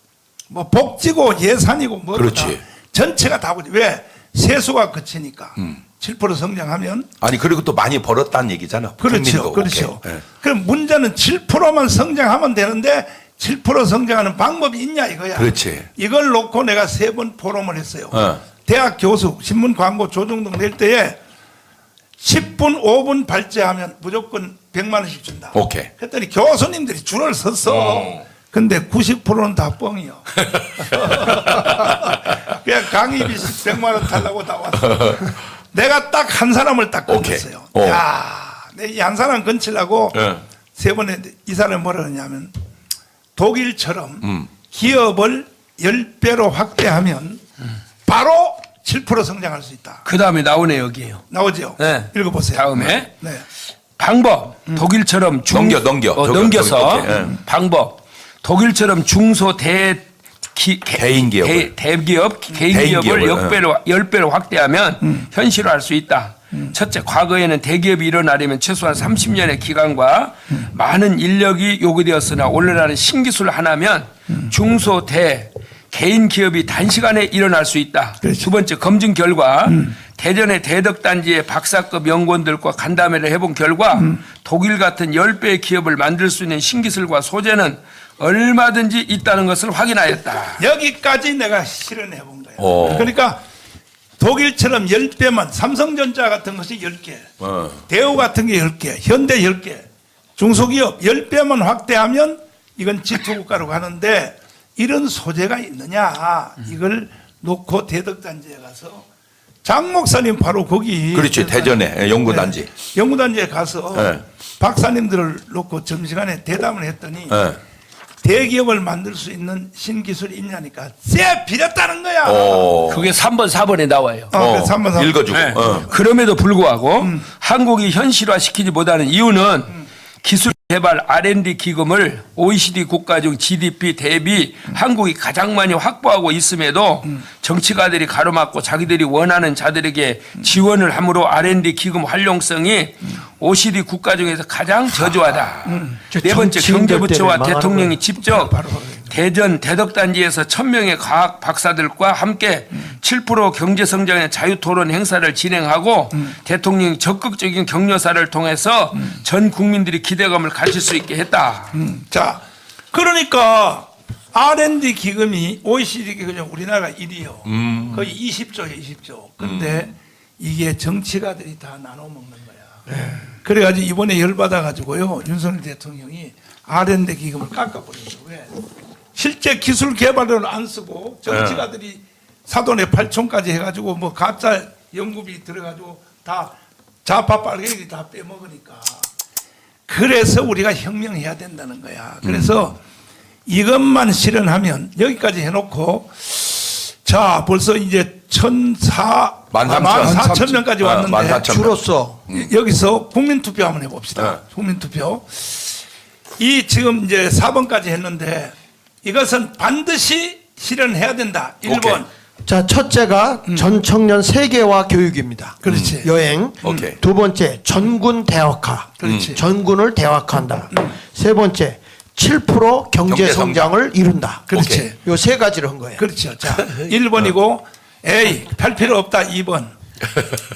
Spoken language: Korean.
뭐 복지고 예산이고 뭐 그렇지. 전체가 다 고쳐. 왜 세수가 그치니까 음. 7% 성장하면 아니 그리고 또 많이 벌었다는 얘기잖아. 그렇죠. 국민도. 그렇죠. 오케이. 예. 그럼 문제는 7%만 성장하면 되는데 7% 성장하는 방법이 있냐 이거야. 그렇지. 이걸 놓고 내가 세 번 포럼을 했어요. 어. 대학 교수 신문 광고 조정동 낼 때에 10분 5분 발제하면 무조건 100만 원씩 준다. 오케이. 그랬더니 교수님들이 줄을 섰어. 어. 근데 90%는 다 뻥이요. 그냥 강의비 100만 원 달라고 다 왔어. 내가 딱 한 사람을 딱 오케이. 건졌어요. 어. 야, 내이한 사람 건치려고 예. 세 번에 이 사람이 뭐라 그러냐면 독일처럼 음. 기업을 10배로 확대하면 바로 7% 성장할 수 있다. 그 다음에 나오네 여기에요. 나오죠? 네. 읽어보세요. 다음에 네. 방법 독일처럼 중, 넘겨, 넘겨. 어, 저거, 넘겨서 저기, 오케이, 예. 방법 독일처럼 중소 대 기, 개- 개인 기업을. 대, 대기업 개인 개인 기업을 기업을, 열 배로 열 배로 확대하면 현실화할 수 있다. 첫째, 과거에는 대기업이 일어나려면 최소한 30년의 기간과 많은 인력이 요구되었으나 오늘날은 신기술 하나면 중소 대 개인 기업이 단시간에 일어날 수 있다. 그렇죠. 두 번째 검증 결과 대전의 대덕단지의 박사급 연구원들과 간담회를 해본 결과 독일 같은 10배의 기업을 만들 수 있는 신기술과 소재는 얼마든지 있다는 것을 확인하였다. 여기까지 내가 실현해 본 거예요. 어. 그러니까 독일처럼 10배만 삼성전자 같은 것이 10개, 어. 대우 같은 게 10개, 현대 10개, 중소기업 10배만 확대하면 이건 지투국가로 가는데 이런 소재가 있느냐 이걸 놓고 대덕단지에 가서 장 목사님 바로 거기 그렇지. 대전에 예, 연구단지. 네, 연구단지에 가서 네. 박사님들을 놓고 점심시간에 대담을 했더니 예. 대기업을 만들 수 있는 신기술이 있냐니까 쎄 비렸다는 거야. 어. 그게 3번, 4번에 나와요. 어, 그래서 한번 더- 읽어주고. 네. 어. 그럼에도 불구하고 한국이 현실화시키지 못하는 이유는 기술 개발 R&D 기금을 OECD 국가 중 GDP 대비 한국이 가장 많이 확보하고 있음에도 정치가들이 가로막고 자기들이 원하는 자들에게 지원을 함으로 R&D 기금 활용성이 OECD 국가 중에서 가장 저조하다. 네 번째 경제부처와 대통령이. 직접 대전 대덕단지에서 천명의 과학 박사들과 함께 7% 경제 성장의 자유 토론 행사를 진행하고 대통령이 적극적인 격려사를 통해서 전 국민들이 기대감을 가질 수 있게 했다. 자, 그러니까 R&D 기금이 OECD 기금이 우리나라가 1위요. 음. 거의 20조에 20조. 근데 이게 정치가들이 다 나눠 먹는 거야. 그래가지고 이번에 열받아 가지고요. 윤석열 대통령이 R&D 기금을 깎아버렸어. 왜? 실제 기술 개발을 안 쓰고 정치가들이 사돈의 팔촌까지 해가지고 뭐 가짜 연구비 들어가지고 다 좌파 빨갱이들이 다 빼먹으니까 그래서 우리가 혁명해야 된다는 거야. 그래서 이것만 실현하면 여기까지 해놓고 자 벌써 이제 천사 만 삼천. 만 사천 명까지 어, 왔는데 만 사천 명. 줄었어. 여기서 국민투표 한번 해봅시다. 네. 국민투표. 이 지금 이제 4번까지 했는데 이것은 반드시 실현해야 된다. 1번. 자, 첫째가 전 청년 세계화 교육입니다. 그렇지. 여행. 오케이. 두 번째, 전군 대학화. 그렇지. 전군을 대학화한다. 세 번째, 7% 경제 경제 성장을 이룬다. 그렇지. 요세 가지를 한 거예요. 그렇죠. 자, 1번이고 에이, 할 필요 없다. 2번.